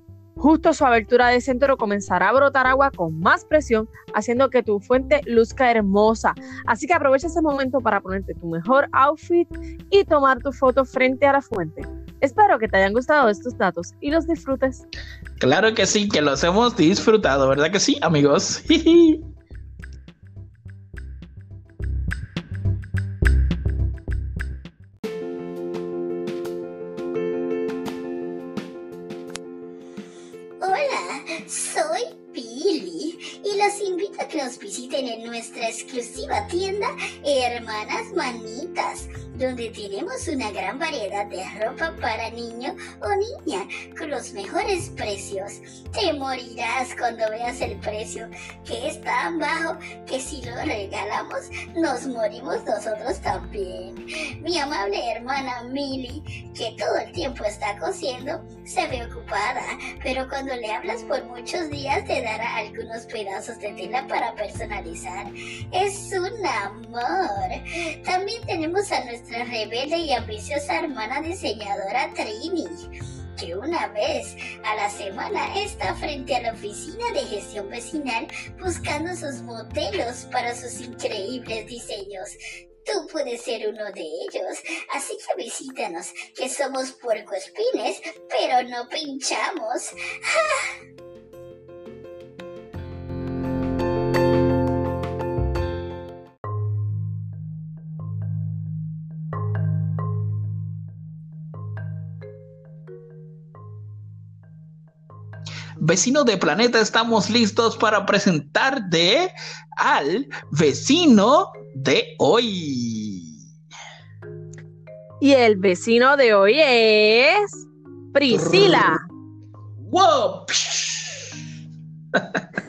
Justo su abertura de centro comenzará a brotar agua con más presión, haciendo que tu fuente luzca hermosa. Así que aprovecha ese momento para ponerte tu mejor outfit y tomar tu foto frente a la fuente. Espero que te hayan gustado estos datos y los disfrutes. Claro que sí, que los hemos disfrutado, ¿verdad que sí, amigos? visiten en nuestra exclusiva tienda Hermanas Manitas donde tenemos una gran variedad de ropa para niño o niña con los mejores precios. Te morirás cuando veas el precio, que es tan bajo que si lo regalamos nos morimos nosotros también. Mi amable hermana Milly, que todo el tiempo está cosiendo, se ve ocupada, pero cuando le hablas por muchos días te dará algunos pedazos de tela para personalizar. Es un amor. También tenemos a nuestra rebelde y ambiciosa hermana diseñadora Trini, que una vez a la semana está frente a la oficina de gestión vecinal buscando sus modelos para sus increíbles diseños. Tú puedes ser uno de ellos, así que visítanos, que somos puercoespines, pero no pinchamos. ¡Ah! Vecino de Planeta, estamos listos para presentarte al vecino de hoy. Y el vecino de hoy es Priscila. ¡Wow!